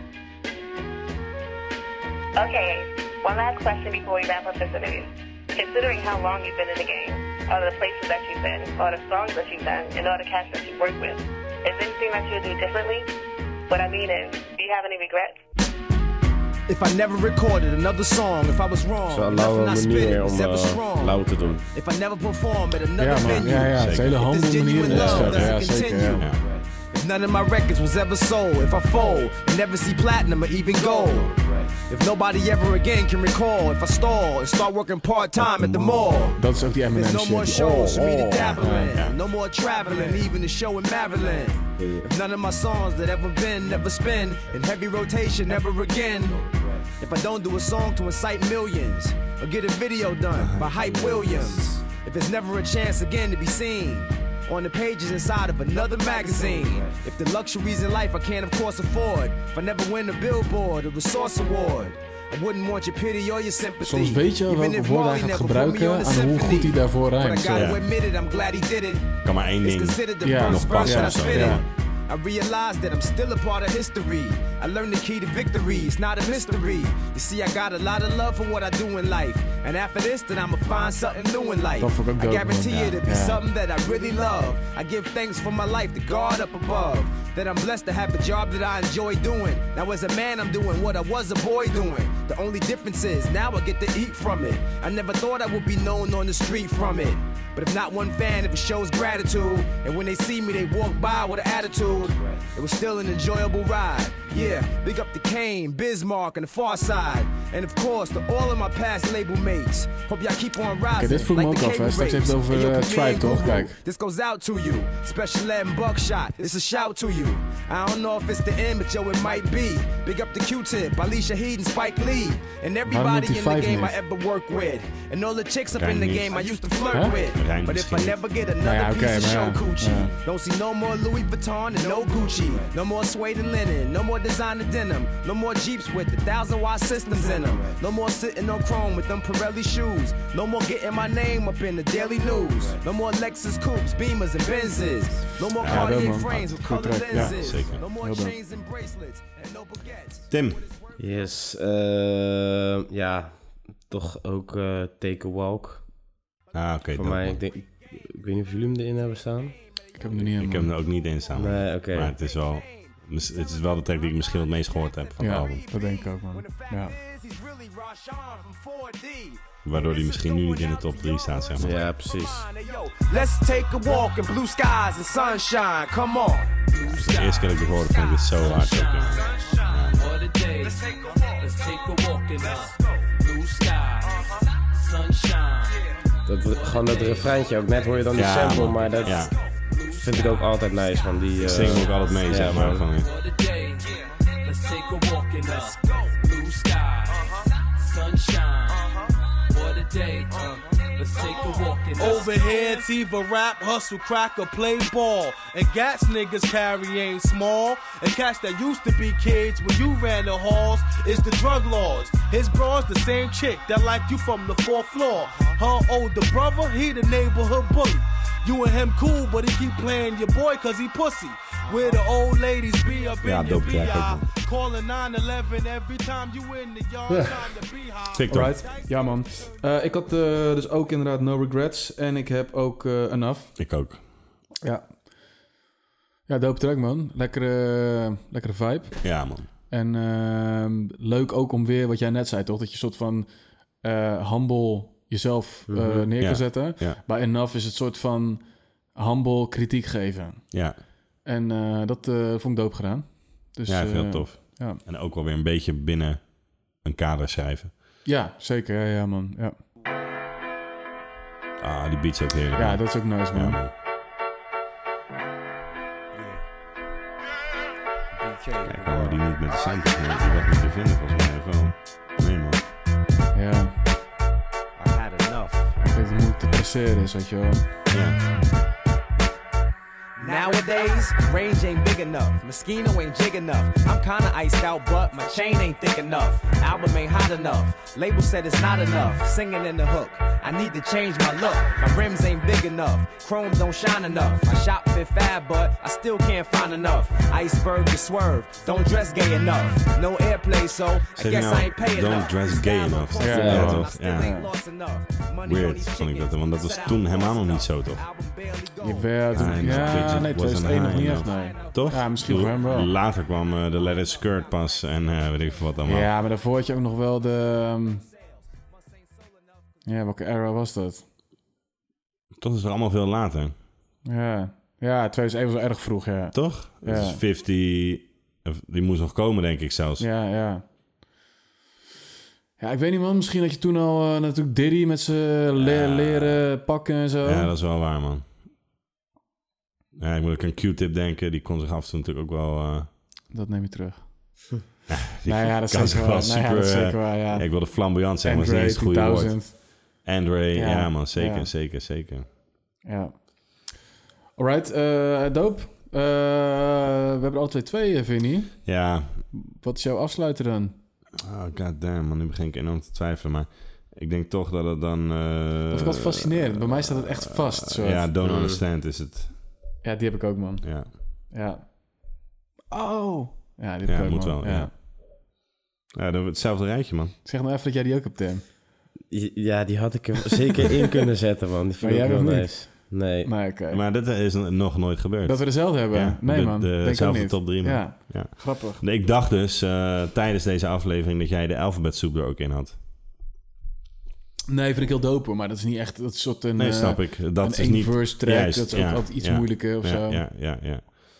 Okay, one last question before we wrap up this interview. Considering how long you've been in the game, or the places that you've been, or the songs that you've done, and all the cats that you've worked with, is there anything that you would do differently? What I mean is, do you have any regrets? If I never recorded another song, if I was wrong, Zo'n nothing lauwe I spit manier it was om ever eh strong. lauw te doen. If I never perform at another Ja, man. venue, Ja, ja. Het is een hele if handel this manier. genuine Ja, love zeker. Ja, doesn't zeker. continue, Ja. If none of my records was ever sold, if I fold, and never see platinum or even gold. If nobody ever again can recall, if I stall and start working part time at the mall. Dat is ook die Eminem There's no shit. more die- shows oh, for me to oh. dabble in. Ja. No more traveling, even the show in Maryland. None of my songs that ever been, never spin in heavy rotation ever again. If I don't do a song to incite millions or get a video Uh-huh. done by Hype Williams, if there's never a chance again to be seen on the pages inside of another magazine, if the luxuries in life I can't of course afford, if I never win a Billboard or a Source Award. I wouldn't want your pity or your sympathy. Soms weet je wel Even welke if woorden Marley hij gaat never put me on gebruiken the en hoe symphony. goed hij daarvoor But I rijmt. gotta Ja. admit it, I'm glad he did it. Kan maar één It's ding considered the Ja, first nog passen verse I of zo. spit Ja. it. I realize that I'm still a part of history. I learned the key to victory. It's not a mystery. You see, I got a lot of love for what I do in life. And after this, then I'ma find something new in life. Don't forget I God, guarantee man. it'll be Yeah. something that I really love. I give thanks for my life to God up above. That I'm blessed to have a job that I enjoy doing. Now, as a man, I'm doing what I was a boy doing. The only difference is now I get to eat from it. I never thought I would be known on the street from it. But if not one fan, if it shows gratitude, and when they see me, they walk by with an attitude, it was still an enjoyable ride. Yeah, big up to Kane, Bismarck, and the Far Side. And of course, to all of my past label mates. Hope y'all keep on rising. dit vroeg me like ook the af, hè. cable Straks heeft het rays. over, And your eh, comedian Tribe, toch? guru. Kijk. This goes out to you. Special Ed and Buckshot. It's a shout to you. you. I don't know if it's the end, but yo, it might be. Big up the Q-Tip, Alicia Heed and Spike Lee, and everybody in the 95 game I neef? ever worked with, and all the chicks up Rijn in the neef. game I used to flirt Huh? with. Rijn But if I misschien. never get Nou another ja, piece oké, of maar show ja, coochie, ja. don't see no more Louis Vuitton and no Gucci, no more suede and linen, no more designer denim, no more Jeeps with the thousand watt systems in them, no more sitting on chrome with them Pirelli shoes, no more getting my name up in the daily news, no more Lexus coupes, Beamers and Benzes, no more Ja, wel, Cartier man. frames with Goed color track, ja. lenses, Zeker. no more Heel leuk. chains and bracelets, and no baguettes. Tim. Yes, eh, ja, toch ook eh, Take a Walk. Ah, oké. Voor dat mij, wel. ik, denk, ik weet niet of jullie hem erin hebben staan. Ik heb hem er niet Ik heb hem er ook niet in staan. Nee, oké. Maar het is wel... Het is wel de track die ik misschien het meest gehoord heb van het Ja, album. dat denk ik ook, man. Ja. Waardoor die misschien nu niet in de top 3 staat, zeg maar. Ja, precies. Let's take a walk in blue skies and sunshine. Come on. De eerste keer dat ik dit hoorde, vond ik dit zo hard. ook, ja. All the days. Let's take a walk. Let's take a walk in the blue sky. Uh-huh. Sunshine. Dat, gewoon dat refreintje ook. Net hoor je dan die Ja, sample, man. maar dat Ja. vind ik ook altijd nice. Van die, Ik eh, zing ook altijd mee, ja, zeg maar. man. Van, All the days. Let's take a walk in the blue sky. Sunshine. Uh-huh. What a day. uh, Let's take a walk in the Overheads either rap, hustle, crack, or play ball. And gats niggas carry ain't small. And cats that used to be kids when you ran the halls is the drug lords. His bro's the same chick that like you from the fourth floor. Her older brother, he the neighborhood bully. You and him cool, but he keep playing your boy cause he pussy. Where the old ladies be up Ja, in your dope track ook, man. BI. Calling 911 every time you in the yard. Victor. Alright. Ja, man. Eh, ik had eh, dus ook inderdaad No Regrets. En ik heb ook eh, Enough. Ik ook. Ja. Ja, dope track, man. Lekkere, lekkere vibe. Ja, man. En ehm, leuk ook om weer, wat jij net zei, toch? Dat je een soort van eh, humble jezelf eh, Mhm. neer kan Ja, zetten. ja. Bij Enough is het soort van humble kritiek geven. Ja. En eh, dat eh, vond ik dope gedaan. Dus, ja, ik vind eh, dat tof. Ja. En ook wel weer een beetje binnen een kader schrijven. ja, zeker. Ja, ja, man. Ja. Ah, die beats ook heerlijk. ja, dat is ook nice, man. Kijk, waarom we die niet met de samples meer? Die was niet te vinden volgens mij. Of wel? Nee, man. Ja, I had enough. ik weet hoe moeilijk te traceren is, weet je wel. Nowadays, range ain't big enough. Mosquito ain't jig enough. I'm kinda iced out, but my chain ain't thick enough. Album ain't hot enough. Label said it's not enough. Singing in the hook. I need to change my look. My rims ain't big enough. Chrome don't shine enough. My shop fit fab, but I still can't find enough. Iceberg to swerve. Don't dress gay enough. No airplay, so I Zeg je guess I nou, ain't paying don't enough. dress gay enough. Ja, ja, man. toch? Ja. Weird vond ik dat, want dat was toen helemaal nog niet zo, toch? Jawel, toen- High enough, bitch, ja, it nee, wasn't 2001 nog high niet echt, enough. nee. Toch? Ja, misschien voor hem wel. Later kwam eh, de Let It Skirt pas en eh, weet ik veel wat allemaal. Ja, maar daarvoor had je ook nog wel de... ehm, Ja, welke era was dat? Toch is het allemaal veel later. Ja, ja 2001 was wel erg vroeg, ja. Toch? Ja. Dus 50, of die moest nog komen, denk ik zelfs. Ja, ja. Ja, ik weet niet man, misschien dat je toen al eh, natuurlijk Diddy met zijn le- leren pakken en zo. Ja, dat is wel waar, man. Ja, ik moet ook aan Q-tip denken. Die kon zich af en toe natuurlijk ook wel... eh, Dat neem je terug. die nou ja, dat is kan zeker zich waar. Nou ja, dat is eh, zeker waar, ja. Ik wilde flamboyant zeggen, maar dat is niet eens het goede Andre woord. 2000. Andre, ja, Ja, man, zeker, ja. zeker, zeker. Ja. Alright, eh dope. Eh, we hebben er alle twee twee, eh, Vinnie. Ja, Wat is jouw afsluiter dan? oh, god damn, man, nu begin ik enorm te twijfelen, maar ik denk toch dat het dan... eh, Dat vind ik altijd fascinerend. Bij mij staat het echt vast. soort. ja, Don't Understand is het. Ja, die heb ik ook, man. Ja, Ja. Oh. Ja, die heb ja ik ook, moet man. wel, ja. ja. dan hebben we hetzelfde rijtje, man. Zeg nou even dat jij die ook hebt, Tim. Ja, die had ik er zeker in kunnen zetten, man. Die Maar vind ik jij ook heel hebt hem nice. Nee. Nee, oké. Maar dat is n- nog nooit gebeurd. Dat we dezelfde hebben? Ja, nee, de- man. de- Denk ik ook Dezelfde niet. top 3, man. Ja. Ja. Grappig. Nee, ik dacht dus eh, tijdens deze aflevering dat jij de alfabetsoep er ook in had. Nee, vind ik heel dope, hoor, maar dat is niet echt dat soort een... Nee, eh, snap ik. Dat een is niet... verse track, Juist, dat is ook ja, altijd iets ja, moeilijker of ja, zo. Ja, ja, ja.